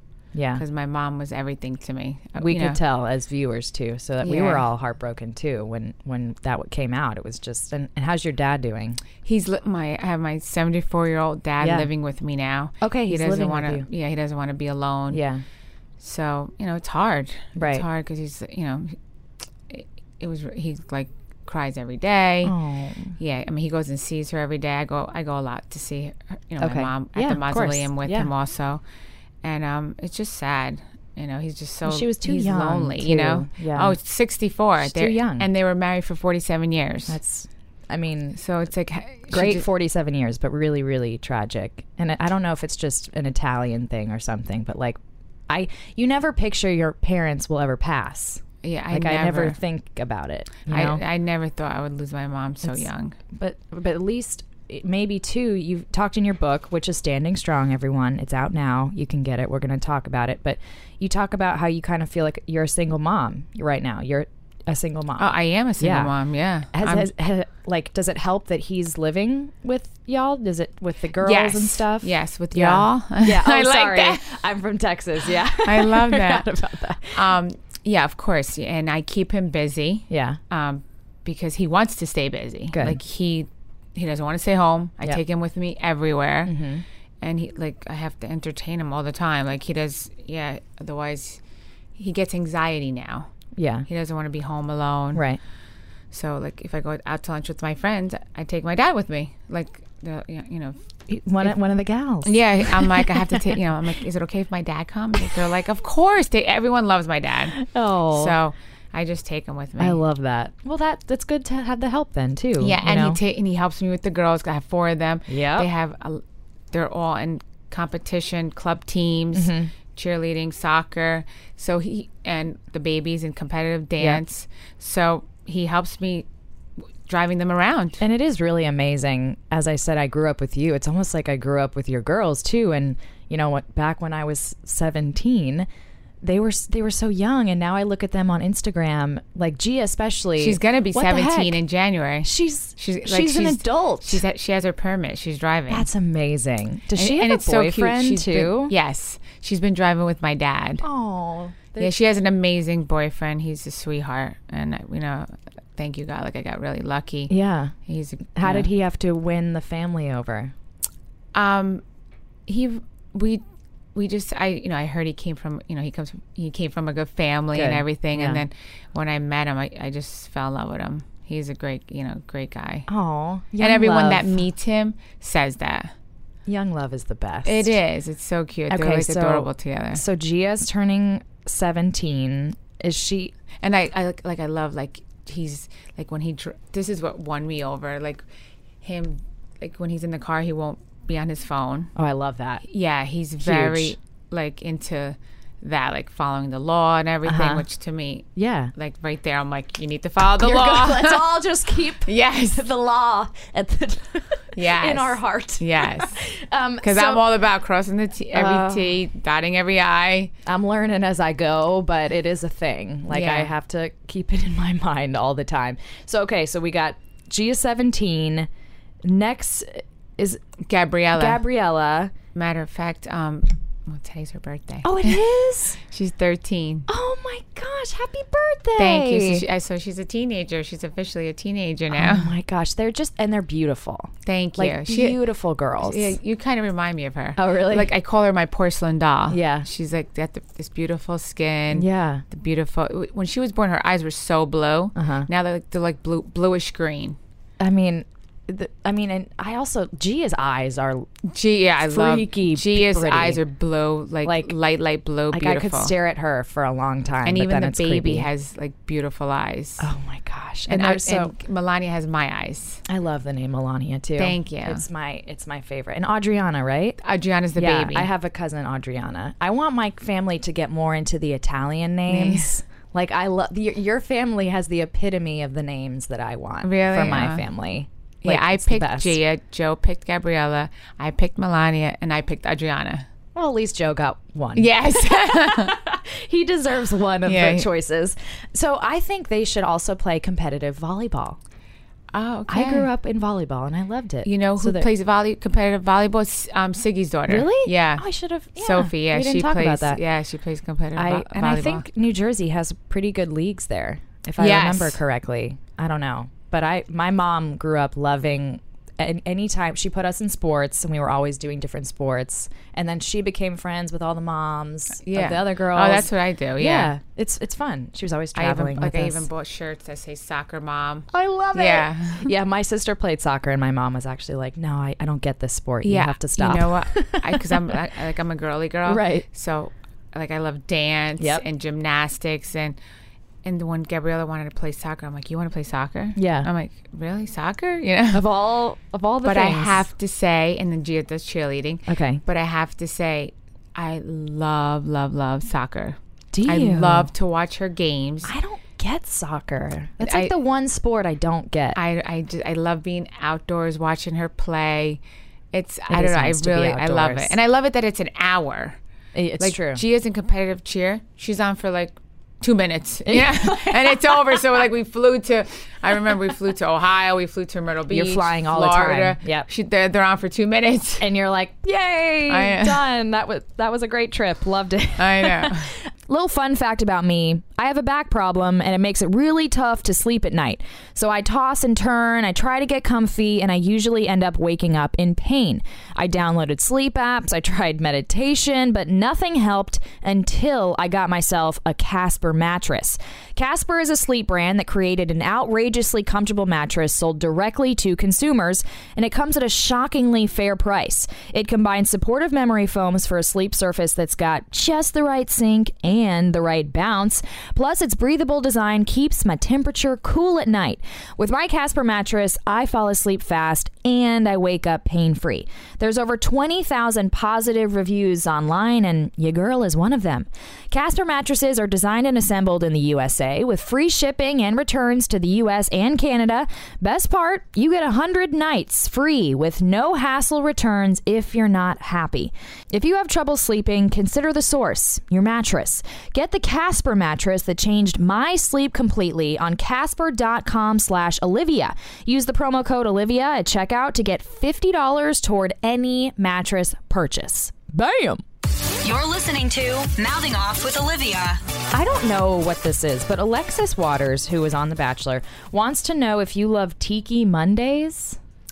Yeah. because my mom was everything to me. Uh, we you could know. tell as viewers too, so that we Yeah. were all heartbroken too when when that w- came out. It was just and, and how's your dad doing? He's li- my I have my 74 year old dad Yeah. living with me now. Okay, he he's doesn't living with want you. to. Yeah, he doesn't want to be alone. Yeah, So you know, it's hard. Right. It's hard because he's you know, it, it was he like cries every day. Oh. Yeah, I mean he goes and sees her every day. I go I go a lot to see her, you know Okay. my mom Yeah, at the of course. mausoleum with Yeah. him also, and um it's just sad. You know he's just so she was too he's young, lonely. You know too. Yeah. oh 64 She's too They're- young. and they were married for 47 years. that's. I mean, so it's like h- she great just- 47 years, but really, really tragic. And I- I don't know if it's just an Italian thing or something, but like, I you never picture your parents will ever pass. yeah Like I never think about it. You I, know? I never thought I would lose my mom so young. but but at least it- maybe two you've talked in your book which is standing strong everyone it's out now you can get it we're going to talk about it but you talk about how you kind of feel like you're a single mom right now you're a single mom Oh, I am a single Yeah. mom. Yeah. has, I'm- has, ha- like does it help that he's living with y'all does it with the girls yes. and stuff Yes, with yeah. y'all. yeah oh, I like sorry. that. i'm from texas yeah I love forgot that. about that Um, yeah, of course. And I keep him busy. yeah Um, because he wants to stay busy. Good. Like he he doesn't want to stay home. I Yep. Mm-hmm. take him with me everywhere. And he like I have to entertain him all the time. Like he does yeah, otherwise he gets anxiety now. yeah He doesn't want to be home alone. right So like if I go out to lunch with my friends, I take my dad with me. Like the you know one, of- one of the gals Yeah, I'm like, I have to take, you know, I'm like, is it okay if my dad comes? They're like, of course. They, everyone loves my dad. oh So I just take him with me. I love that. Well, that that's good to have the help then too. yeah, you and know? he ta- and he helps me with the girls. 'cause I have four of them. Yep. they have, a, they're all in competition, club teams, Mm-hmm. cheerleading, soccer. So he and the babies in competitive dance. So he helps me w- driving them around. And it is really amazing. As I said, I grew up with you. It's almost like I grew up with your girls too. And you know what? Back when I was seventeen, they were s- they were so young, and now I look at them on Instagram. Like Gia, especially. She's gonna be What the heck? seventeen in January. she's she's She's like, she's, an she's- adult. She's at, she has her permit. She's driving. that's amazing. Does And- she have and a it's boyfriend so cute. She's been- too? yes, she's been driving with my dad. Oh, yeah, she has an amazing boyfriend. He's a sweetheart, and I, you know, thank you God. Like I got really lucky. yeah. He's. A, How you did know. he have to win the family over? Um, he we we just I you know I heard he came from you know he comes from, he came from a good family and Good. everything, and Yeah. then when I met him, I, I just fell in love with him. He's a great you know great guy. Oh, And everyone that meets him says that. young love is the best. It is. It's so cute. They're Okay, like so- adorable together. So Gia's turning 17. Is she And I, I like, like I love like he's like when he dr- this is what won me over like him like when he's in the car he won't be on his phone. Oh, I love that. Yeah, he's very Huge. like into that like following the law and everything Uh-huh. which to me Yeah. like right there I'm like you need to follow the You're law. good. Let's all just keep yes. the law at the in Yes. our heart. Yes. Um Cuz so- I'm all about crossing the t- every Uh, t, dotting every i. I'm learning as I go, but it is a thing. Like Yeah. I have to keep it in my mind all the time. So okay, so we got Gia 17. Next is Gabriella. Uh. Gabriella. Matter of fact, um well, today's her birthday. Oh, it is. She's 13. oh my gosh, happy birthday. Thank you. So, she, I- so she's a teenager. She's officially a teenager now. oh my gosh, they're just and they're beautiful. Thank you. Like beautiful girls. yeah, you kind of remind me of her. Oh, really? Like I call her my porcelain doll. Yeah. she's like got the, this beautiful skin. Yeah. the beautiful. When she was born, her eyes were so blue. Uh-huh. Now they're like they're like blue, bluish green. I mean, the, I mean, and I also Gia's eyes are Gee, yeah, I Freaky love. Gia's pretty. eyes are blue, like, Like- light, light blue, like I beautiful. could stare at her for a long time, and but even then the it's baby creepy. has like beautiful eyes. Oh my gosh! And, and, they're I, so and Melania has my eyes. I love the name Melania too. Thank you. It's my it's my favorite. And Adriana, right? Adriana's the yeah, baby. I have a cousin Adriana. I want my family to get more into the Italian names. like I love your, your family has the epitome of the names that I want Really? for my Yeah. family. Like, yeah, I it's the picked best. Gia. Joe picked Gabriella. I picked Melania, and I picked Adriana. Well, at least Joe got one. Yes. he deserves one of Yeah, the he- choices. So I think they should also play competitive volleyball. Oh, okay. I grew up in volleyball and I loved it. You know So who there- plays volley competitive volleyball? S- Um, Siggy's daughter. Really? Yeah. Oh, I should have. yeah. Sophie. Yeah, we didn't she talk plays. about that. Yeah, she plays competitive I vo- and volleyball. I think New Jersey has pretty good leagues there, if I Yes. remember correctly. I don't know, but I my mom grew up loving. And anytime she put us in sports, and we were always doing different sports, and then she became friends with all the moms yeah. of the other girls. Oh, that's what I do. Yeah. yeah. it's it's fun. She was always I traveling even like with I us. even bought shirts that say soccer mom. I love it. Yeah. yeah. My sister played soccer, and my mom was actually like, "No, I, I don't get this sport. You have to stop." You know what? Because I'm I, like I'm a girly girl, Right. So, like I love dance Yep. and gymnastics and. And when Gabriella wanted to play soccer, I'm like, "You want to play soccer?" Yeah. I'm like, "Really, soccer?" You know. of all of all the but things, I have to say, and then Gia does cheerleading. Okay. But I have to say, I love, love, love soccer. Do I you? love to watch her games. I don't get soccer. It's like the I- one sport I don't get. I, I, just, I love being outdoors, watching her play. It's I is don't know. nice I to be really I love outdoors. it, and I love it that it's an hour. I- it's like true. Gia's in competitive cheer. She's on for like two minutes. Yeah. and it's over. So like we flew to I remember we flew to Ohio, we flew to Myrtle Beach. You're flying all the time. Florida. Yep. She, they're, they're on for two minutes. and you're like, "Yay, I- done! That was that was a great trip. Loved it." I know. Little fun fact about me: I have a back problem, and it makes it really tough to sleep at night. So I toss and turn. I try to get comfy, and I usually end up waking up in pain. I downloaded sleep apps. I tried meditation, but nothing helped until I got myself a Casper mattress. Casper is a sleep brand that created an outrageously comfortable mattress sold directly to consumers, and it comes at a shockingly fair price. It combines supportive memory foams for a sleep surface that's got just the right sink and the right bounce. Plus, its breathable design keeps my temperature cool at night. With my Casper mattress, I fall asleep fast and I wake up pain free. There's over 20,000 positive reviews online, and your girl is one of them. Casper mattresses are designed and assembled in the USA with free shipping and returns to the US and Canada. Best part, you get 100 nights free with no hassle returns if you're not happy. If you have trouble sleeping, consider the source, your mattress. Get the Casper mattress that changed my sleep completely on casper.com slash Olivia. Use the promo code Olivia at checkout to get $50 toward any mattress purchase. Bam! You're listening to Mouthing Off with Olivia. I don't know what this is, but Alexis Waters, who was on The Bachelor, wants to know if you love Tiki Mondays.